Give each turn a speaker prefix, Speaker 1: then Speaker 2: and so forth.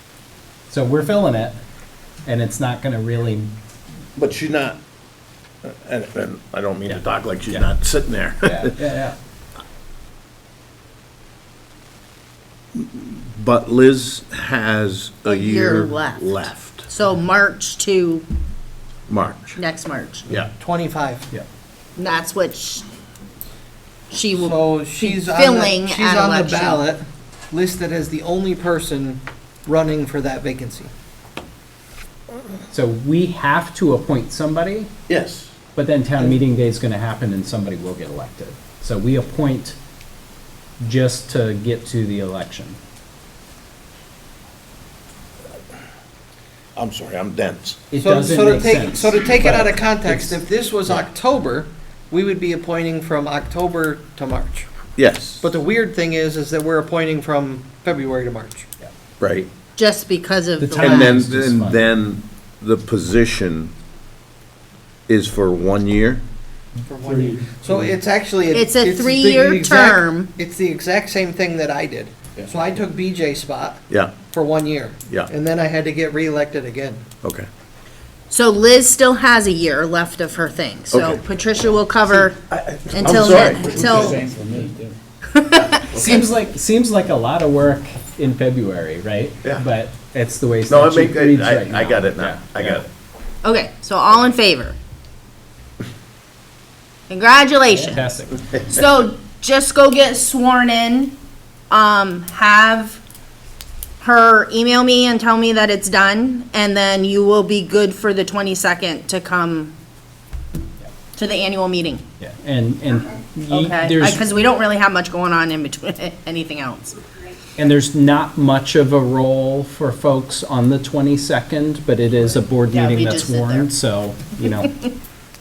Speaker 1: So we're filling it, and it's not gonna really,
Speaker 2: But she's not, and, and I don't mean to
Speaker 1: Yeah.
Speaker 2: talk like she's
Speaker 1: Yeah.
Speaker 2: not sitting there.
Speaker 1: yeah, yeah,
Speaker 2: But Liz has a
Speaker 3: year
Speaker 2: year
Speaker 3: left.
Speaker 2: left,
Speaker 3: so March to
Speaker 2: March.
Speaker 3: next March.
Speaker 2: Yeah.
Speaker 4: Twenty-five.
Speaker 1: yeah.
Speaker 3: And That's what sh- she will,
Speaker 4: So she's on
Speaker 3: filling
Speaker 4: the, she's
Speaker 3: at
Speaker 4: on the
Speaker 3: election.
Speaker 4: ballot, listed as the only person running for that vacancy.
Speaker 1: So we have to appoint somebody,
Speaker 2: Yes.
Speaker 1: but then town meeting day is gonna happen and somebody will get elected. So we appoint just to get to the election.
Speaker 2: I'm sorry, I'm dense.
Speaker 1: It
Speaker 4: So-
Speaker 1: doesn't
Speaker 4: so to
Speaker 1: make
Speaker 4: take-
Speaker 1: sense.
Speaker 4: So to take it
Speaker 1: but
Speaker 4: out of context,
Speaker 1: it's-
Speaker 4: if this was October, we would be appointing from October to March.
Speaker 2: Yes.
Speaker 4: But the weird thing is, is that we're appointing from February to March.
Speaker 2: Right.
Speaker 3: just because of
Speaker 1: The
Speaker 3: the
Speaker 1: time-
Speaker 3: last.
Speaker 2: And then,
Speaker 1: It's just
Speaker 2: and
Speaker 1: fun.
Speaker 2: then the position is for one year?
Speaker 4: for one year. So it's actually.
Speaker 3: It's a
Speaker 4: the
Speaker 3: three-year
Speaker 4: exact-
Speaker 3: term.
Speaker 4: It's the exact same thing that I did. So I took BJ's spot
Speaker 2: Yeah,
Speaker 4: for one year.
Speaker 2: Yeah.
Speaker 4: And then I had to get reelected again.
Speaker 2: okay.
Speaker 3: So Liz still has a year left of her thing, so
Speaker 2: Okay.
Speaker 3: Patricia will cover until,
Speaker 2: sorry.
Speaker 3: then- until,
Speaker 1: Seems like, seems like a lot of work in February, right?
Speaker 2: Yeah.
Speaker 1: But it's the way
Speaker 2: No, I
Speaker 1: statute
Speaker 2: make,
Speaker 1: reads right now.
Speaker 2: I, I got it now, I
Speaker 1: Yeah.
Speaker 2: got it.
Speaker 3: okay, so all in favor? Congratulations.
Speaker 1: Fantastic.
Speaker 3: So just go get sworn in. Um, have her email me and tell me that it's done, and then you will be good for the twenty-second to come to the annual meeting,
Speaker 1: Yeah, and, and ye-
Speaker 3: okay?
Speaker 1: there's.
Speaker 3: Because we don't really have much going on in between, anything else.
Speaker 1: And there's not much of a role for folks on the 22nd, but it is a board
Speaker 3: Yeah,
Speaker 1: meeting
Speaker 3: we
Speaker 1: that's
Speaker 3: just sit there.
Speaker 1: warned, so, you know,